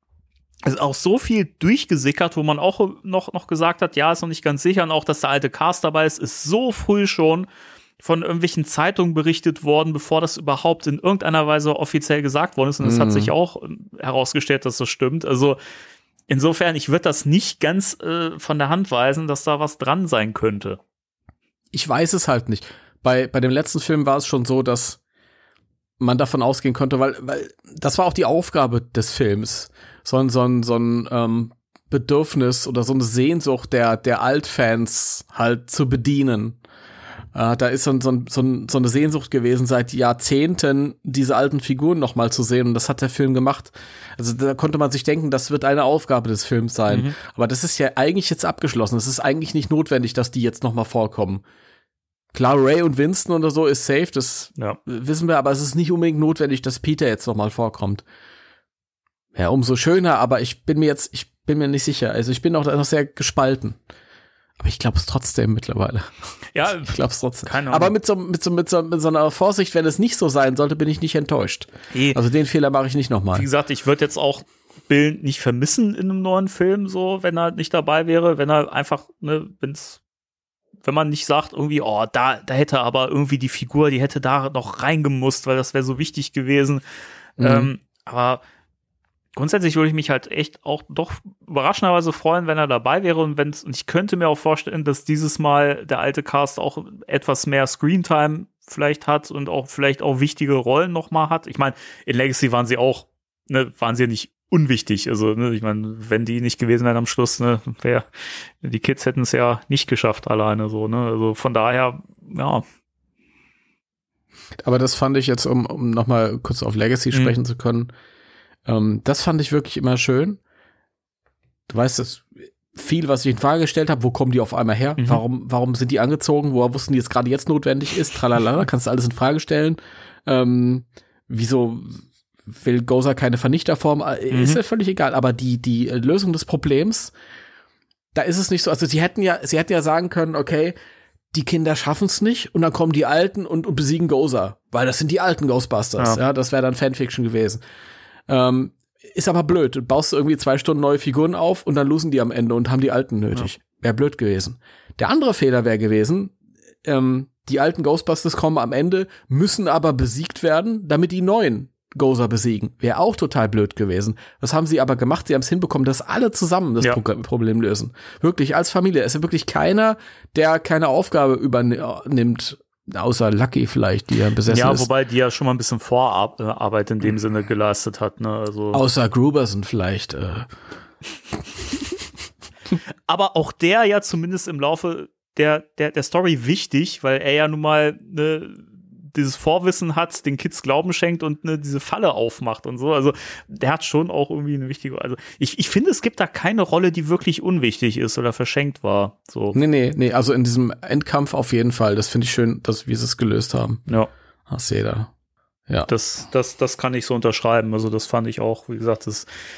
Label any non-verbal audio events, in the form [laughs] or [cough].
ist auch so viel durchgesickert, wo man auch noch, noch gesagt hat, ja, ist noch nicht ganz sicher. Und auch, dass der alte Cast dabei ist, ist so früh schon von irgendwelchen Zeitungen berichtet worden, bevor das überhaupt in irgendeiner Weise offiziell gesagt worden ist. Und es hat Mhm. sich auch herausgestellt, dass das stimmt. Also insofern, ich würde das nicht ganz äh, von der Hand weisen, dass da was dran sein könnte. Ich weiß es halt nicht. Bei, bei dem letzten Film war es schon so, dass man davon ausgehen konnte, weil, weil das war auch die Aufgabe des Films, so ein, so ein, so ein ähm, Bedürfnis oder so eine Sehnsucht der, der Altfans halt zu bedienen. Äh, da ist so, so, so, so eine Sehnsucht gewesen, seit Jahrzehnten diese alten Figuren noch mal zu sehen und das hat der Film gemacht. Also da konnte man sich denken, das wird eine Aufgabe des Films sein. Aber das ist ja eigentlich jetzt abgeschlossen. Es ist eigentlich nicht notwendig, dass die jetzt noch mal vorkommen. Klar, Ray und Winston oder so ist safe, das Ja. wissen wir, aber es ist nicht unbedingt notwendig, dass Peter jetzt noch mal vorkommt. Ja, umso schöner, aber ich bin mir jetzt, ich bin mir nicht sicher. Also ich bin auch da noch sehr gespalten. Aber ich glaube es trotzdem mittlerweile. Ja, [laughs] Ich glaube es trotzdem. Keine Ahnung. aber mit so, mit, so, mit, so, mit so einer Vorsicht, wenn es nicht so sein sollte, bin ich nicht enttäuscht. eh, Also den Fehler mache ich nicht wie nochmal. gesagt, ich würde jetzt auch Bill nicht vermissen in einem neuen Film, so, wenn er nicht dabei wäre, wenn er einfach, ne, wenn's, wenn man nicht sagt, irgendwie, oh, da, da hätte aber irgendwie die Figur, die hätte da noch reingemusst, weil das wäre so wichtig gewesen. Mhm. Ähm, aber grundsätzlich würde ich mich halt echt auch doch überraschenderweise freuen, wenn er dabei wäre und wenn's, und ich könnte mir auch vorstellen, dass dieses Mal der alte Cast auch etwas mehr Screentime vielleicht hat und auch vielleicht auch wichtige Rollen noch mal hat. Ich meine, in Legacy waren sie auch, ne, waren sie ja nicht unwichtig. Also, ne, ich meine, wenn die nicht gewesen wären am Schluss, ne, wär, die Kids hätten es ja nicht geschafft alleine so, ne. Also von daher, ja, Aber das fand ich jetzt, um, um nochmal kurz auf Legacy Mhm. sprechen zu können, ähm, das fand ich wirklich immer schön. Du weißt, das, viel, was ich in Frage gestellt habe. Wo kommen die auf einmal her? Mhm. Warum, warum sind die angezogen? Woher wussten die, dass gerade jetzt notwendig ist? Tralala, [laughs] kannst du alles in Frage stellen. Ähm, wieso will Gozer keine Vernichterform? Äh, Mhm. Ist ja völlig egal. Aber die, die äh, Lösung des Problems, da ist es nicht so. Also sie hätten ja, sie hätten ja sagen können, okay, die Kinder schaffen es nicht und dann kommen die Alten und, und besiegen Gozer, weil das sind die alten Ghostbusters. Ja. Ja, das wäre dann Fanfiction gewesen. Ähm, ist aber blöd. Du baust irgendwie zwei Stunden neue Figuren auf und dann losen die am Ende und haben die alten nötig. Wäre blöd gewesen. Der andere Fehler wäre gewesen, ähm, die alten Ghostbusters kommen am Ende, müssen aber besiegt werden, damit die neuen Gozer besiegen. Wäre auch total blöd gewesen. Das haben sie aber gemacht. Sie haben es hinbekommen, dass alle zusammen das Ja. Pro Problem lösen. Wirklich als Familie. Es ist wirklich keiner, der keine Aufgabe übernimmt, außer Lucky vielleicht, die ja besessen Ja, ist. wobei die ja schon mal ein bisschen Vorarbeit in dem Sinne geleistet hat. Ne? Also, Außer Gruberson vielleicht. Äh, [laughs] aber auch der ja zumindest im Laufe der, der, der Story wichtig, weil er ja nun mal ne, dieses Vorwissen hat, den Kids Glauben schenkt und ne, diese Falle aufmacht und so. Also der hat schon auch irgendwie eine wichtige. Also ich, ich finde, es gibt da keine Rolle, die wirklich unwichtig ist oder verschenkt war. So. nee, nee, nee. Also in diesem Endkampf auf jeden Fall. Das finde ich schön, dass wir es gelöst haben. Ja. Hast jeder. Ja. Das, das, das kann ich so unterschreiben. Also das fand ich auch, wie gesagt, das.